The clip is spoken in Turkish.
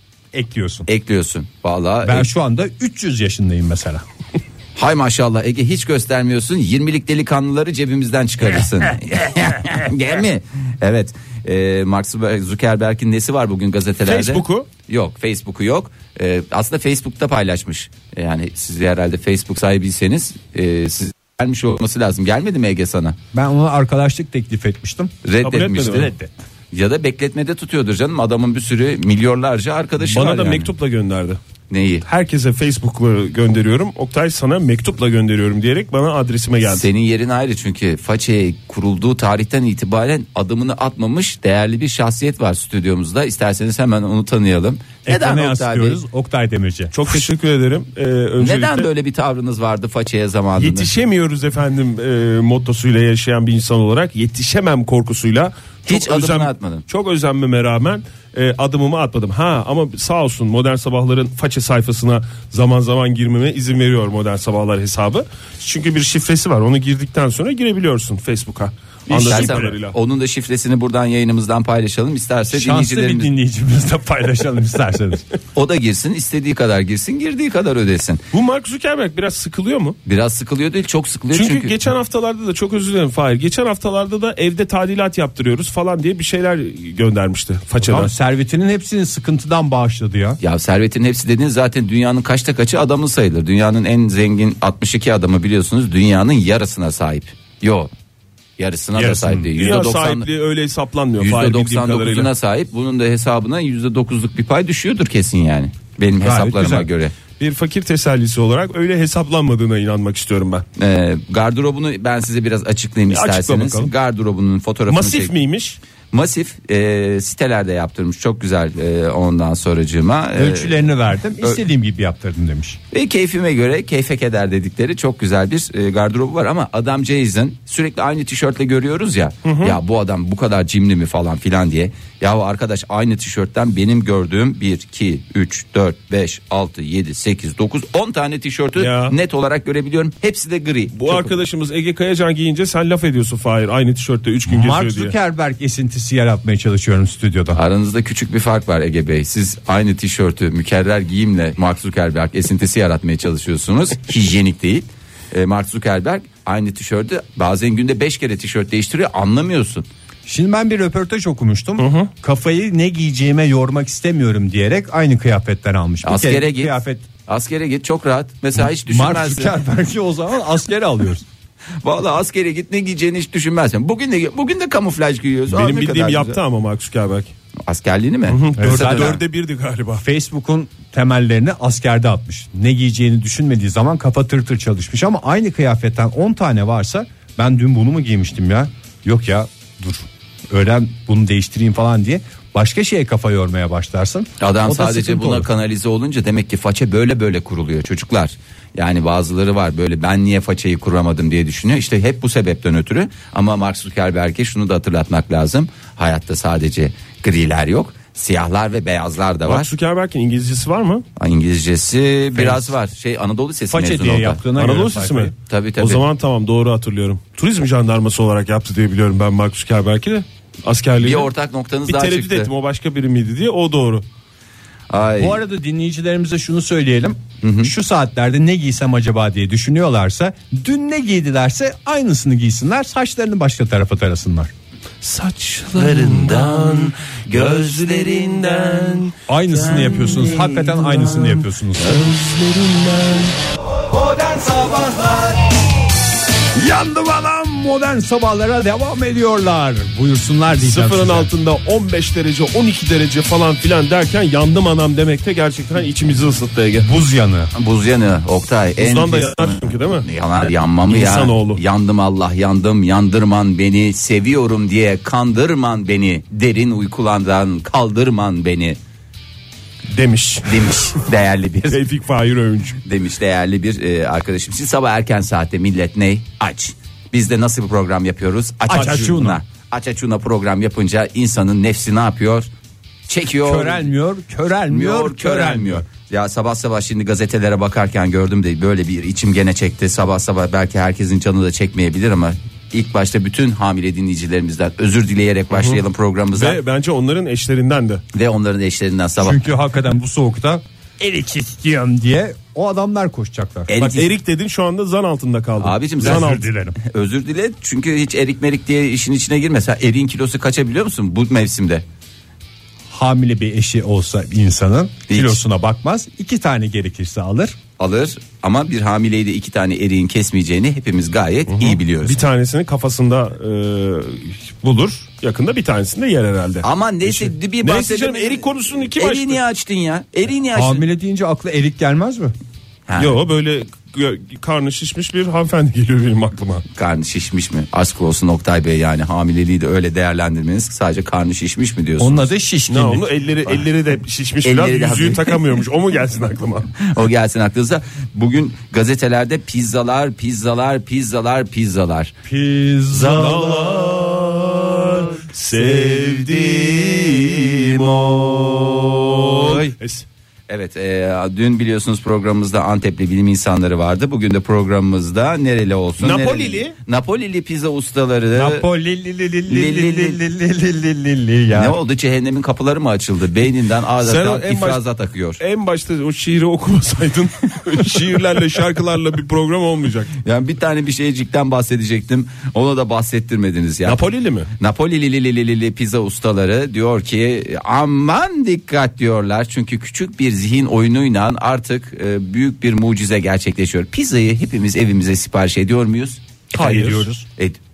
ekliyorsun. Ekliyorsun. Vallahi Ben e, şu anda 300 yaşındayım mesela. hay maşallah Ege hiç göstermiyorsun. 20'lik delikanlıları cebimizden çıkarırsın. Gel mi? Evet. E, Mark Zuckerberg'in nesi var bugün gazetelerde? Facebook'u? Yok Facebook'u yok. E, aslında Facebook'ta paylaşmış. Yani siz herhalde Facebook sahibiyseniz e, siz gelmiş olması lazım. Gelmedi mi Ege sana? Ben ona arkadaşlık teklif etmiştim. Reddetmişti. etmedi mi? Ya da bekletmede tutuyordur canım. Adamın bir sürü milyonlarca arkadaşı var. Bana da yani. mektupla gönderdi. Neyi? Herkese Facebook'la gönderiyorum. Oktay sana mektupla gönderiyorum diyerek bana adresime geldi. Senin yerin ayrı çünkü façe kurulduğu tarihten itibaren adımını atmamış değerli bir şahsiyet var stüdyomuzda. İsterseniz hemen onu tanıyalım. Ekrana Neden Oktay Bey? yansıtıyoruz Oktay Demirci. Çok teşekkür ederim. Ee, öncelikle Neden böyle bir tavrınız vardı façeye zamanında? Yetişemiyoruz efendim e, mottosuyla yaşayan bir insan olarak yetişemem korkusuyla Hiç adımını atmadın. Çok özenmeme rağmen e, adımımı atmadım. Ha ama sağ olsun Modern Sabahların façe sayfasına zaman zaman girmeme izin veriyor Modern Sabahlar hesabı. Çünkü bir şifresi var. Onu girdikten sonra girebiliyorsun Facebook'a. şey Anladığım İstersen kadarıyla. onun da şifresini buradan yayınımızdan paylaşalım. İsterse Şanslı bir dinleyicilerimiz dinleyicimizle paylaşalım isterseniz. o da girsin, istediği kadar girsin, girdiği kadar ödesin. Bu Mark Zuckerberg biraz sıkılıyor mu? Biraz sıkılıyor değil, çok sıkılıyor Çünkü, çünkü. geçen haftalarda da çok özür dilerim Fahir. Geçen haftalarda da evde tadilat yaptırıyoruz falan diye bir şeyler göndermişti façadan. Tamam, servetinin hepsini sıkıntıdan bağışladı ya. Ya servetin hepsi dediğin zaten dünyanın kaçta kaçı adamı sayılır. Dünyanın en zengin 62 adamı biliyorsunuz dünyanın yarısına sahip. Yo. Yarısına da sahip değil. Dünya %90 sahipliği öyle hesaplanmıyor. Fahir bildiğim kadarıyla. %99'una sahip. Bunun da hesabına %9'luk bir pay düşüyordur kesin yani. Benim hesaplarıma güzel. göre. Bir fakir tesellisi olarak öyle hesaplanmadığına inanmak istiyorum ben. Ee, gardırobunu ben size biraz açıklayayım açıkla isterseniz. bakalım. Gardırobunun fotoğrafını Masif çek- miymiş? Masif e, sitelerde yaptırmış. Çok güzel e, ondan sonracığıma. Ee, e, Ölçülerini verdim. istediğim gibi yaptırdım demiş. Ve keyfime göre keyfe keder dedikleri çok güzel bir e, gardırobu var ama adam Jason sürekli aynı tişörtle görüyoruz ya. Ya bu adam bu kadar cimri mi falan filan diye. Yahu arkadaş aynı tişörtten benim gördüğüm 1 2 3 4 5 6 7 8 9 10 tane tişörtü Ya. net olarak görebiliyorum. Hepsi de gri. Bu Çok- arkadaşımız Ege Kayacan giyince sen laf ediyorsun Fahir. Aynı tişörtte 3 gün Mark geziyor diye. Zuckerberg esintisi yaratmaya çalışıyorum stüdyoda. Aranızda küçük bir fark var Ege Bey. Siz aynı tişörtü mükerrer giyimle Mark Zuckerberg esintisi yaratmaya çalışıyorsunuz. Hijyenik değil. E, Mark Zuckerberg aynı tişörtü bazen günde 5 kere tişört değiştiriyor anlamıyorsun. Şimdi ben bir röportaj okumuştum. Kafayı ne giyeceğime yormak istemiyorum diyerek aynı kıyafetten almış. Bir kere Askere bir git. Kıyafet Askere git çok rahat. Mesela hiç Mark düşünmezsin. Zuckerberg'i o zaman askere alıyoruz. Vallahi askere git ne giyeceğini hiç düşünmezsin. Bugün de bugün de kamuflaj giyiyoruz. Aa, ne Benim kadar bildiğim güzel. yaptı ama Mark Zuckerberg. Askerliğini mi? Evet, Kısa zaten- dönem. Dörde birdi galiba. Facebook'un temellerini askerde atmış. Ne giyeceğini düşünmediği zaman kafa tır tır çalışmış ama aynı kıyafetten 10 tane varsa ben dün bunu mu giymiştim ya? Yok ya dur öğlen bunu değiştireyim falan diye başka şeye kafa yormaya başlarsın. Adam O da sadece sıkıntı buna olur. kanalize olunca demek ki faça böyle böyle kuruluyor çocuklar. Yani bazıları var böyle ben niye façayı kuramadım diye düşünüyor. İşte hep bu sebepten ötürü ama Mark Zuckerberg'e şunu da hatırlatmak lazım. Hayatta sadece griler yok. Siyahlar ve beyazlar da Mark var. Zuckerberg'in İngilizcesi var mı? İngilizcesi biraz var. Şey Anadolu Lisesi façe mezunu diye oldu. yaptığına Anadolu göre Lisesi sayfayı. mi? Tabii, tabii. O zaman tamam doğru hatırlıyorum. Turizm jandarması olarak yaptı diye biliyorum ben Mark Zuckerberg'i de. Askerliği. Bir ortak noktanız Bir daha tereddüt çıktı. ettim o başka biri miydi diye o doğru. Ay. Bu arada dinleyicilerimize şunu söyleyelim. Şu saatlerde ne giysem acaba diye düşünüyorlarsa dün ne giydilerse aynısını giysinler saçlarını başka tarafa tarasınlar. Saçlarından, gözlerinden. Aynısını yapıyorsunuz hakikaten aynısını yapıyorsunuz. Modern Sabahlar Yandım adam modern sabahlara devam ediyorlar. Buyursunlar diyeceğim Sıfırın size. altında 15 derece 12 derece falan filan derken yandım anam demek de gerçekten içimizi ısıttı Ege. Buz yanı. Buz yanı Oktay. en Buzdan da pis- yanar çünkü değil mi? Yanar yanmamı İnsanoğlu. ya. Yandım Allah yandım yandırman beni seviyorum diye kandırman beni derin uykulardan kaldırman beni Demiş. demiş değerli bir Tevfik Fahir Öğüncü. demiş değerli bir e, arkadaşım. Siz sabah erken saatte millet ney aç. Biz de nasıl bir program yapıyoruz? Aç Aç açuna. açuna. Aç açuna program yapınca insanın nefsi ne yapıyor? Çekiyor. Körelmiyor, körelmiyor, Körelmiyor, körelmiyor. Ya sabah sabah şimdi gazetelere bakarken gördüm de böyle bir içim gene çekti. Sabah sabah belki herkesin canı da çekmeyebilir ama ilk başta bütün hamile dinleyicilerimizden özür dileyerek başlayalım programımıza ve, Ve bence onların eşlerinden de. onların eşlerinden sabah. Çünkü hakikaten bu soğukta erik istiyorum diye o adamlar koşacaklar. Erik- Bak Erik dedin şu anda zan altında kaldı. Abicim zan sen- altı. dilerim. Özür dile çünkü hiç erik merik diye işin içine girme. Sen eriğin kilosu kaça biliyor musun bu mevsimde? Hamile bir eşi olsa insanın Hiç. kilosuna bakmaz. iki tane gerekirse alır. Alır ama bir hamileyi de iki tane eriğin kesmeyeceğini hepimiz gayet iyi biliyoruz. Bir tanesini kafasında e, bulur. Yakında bir tanesini de yer herhalde. Ama neyse bir Neyse bahsedelim. canım, erik konusunu kim Eriği açtı? niye açtın ya? Eriği niye açtın? Hamile deyince akla erik gelmez mi? Ha. Yo böyle gö- karnı şişmiş bir hanımefendi geliyor benim aklıma. karnı şişmiş mi? Aşk olsun Oktay Bey yani hamileliği de öyle değerlendirmeniz sadece karnı şişmiş mi diyorsun? Onun adı Ne şişkinlik. oldu? Elleri elleri de şişmiş Elleri biraz de yüzüğü hafif. takamıyormuş. O mu gelsin aklıma? O gelsin aklınıza. Bugün gazetelerde pizzalar, pizzalar, pizzalar, pizzalar. Pizzalar sevdim oy. Evet e, dün biliyorsunuz programımızda Antepli bilim insanları vardı. Bugün de programımızda nereli olsun? Napolili. nereli- Napolili pizza ustaları. Napoli ne ya. oldu cehennemin kapıları mı açıldı? Beyninden Sen adeta en baş- ifraza takıyor. En başta o şiiri okumasaydın şiirlerle şarkılarla bir program olmayacak. Yani bir tane bir şeycikten bahsedecektim. Ona da bahsettirmediniz ya. Napolili mi? Napolili pizza ustaları diyor ki aman dikkat diyorlar çünkü küçük bir zihin oyunuyla artık e, büyük bir mucize gerçekleşiyor. Pizzayı hepimiz evimize sipariş ediyor muyuz? Hayır. Ed-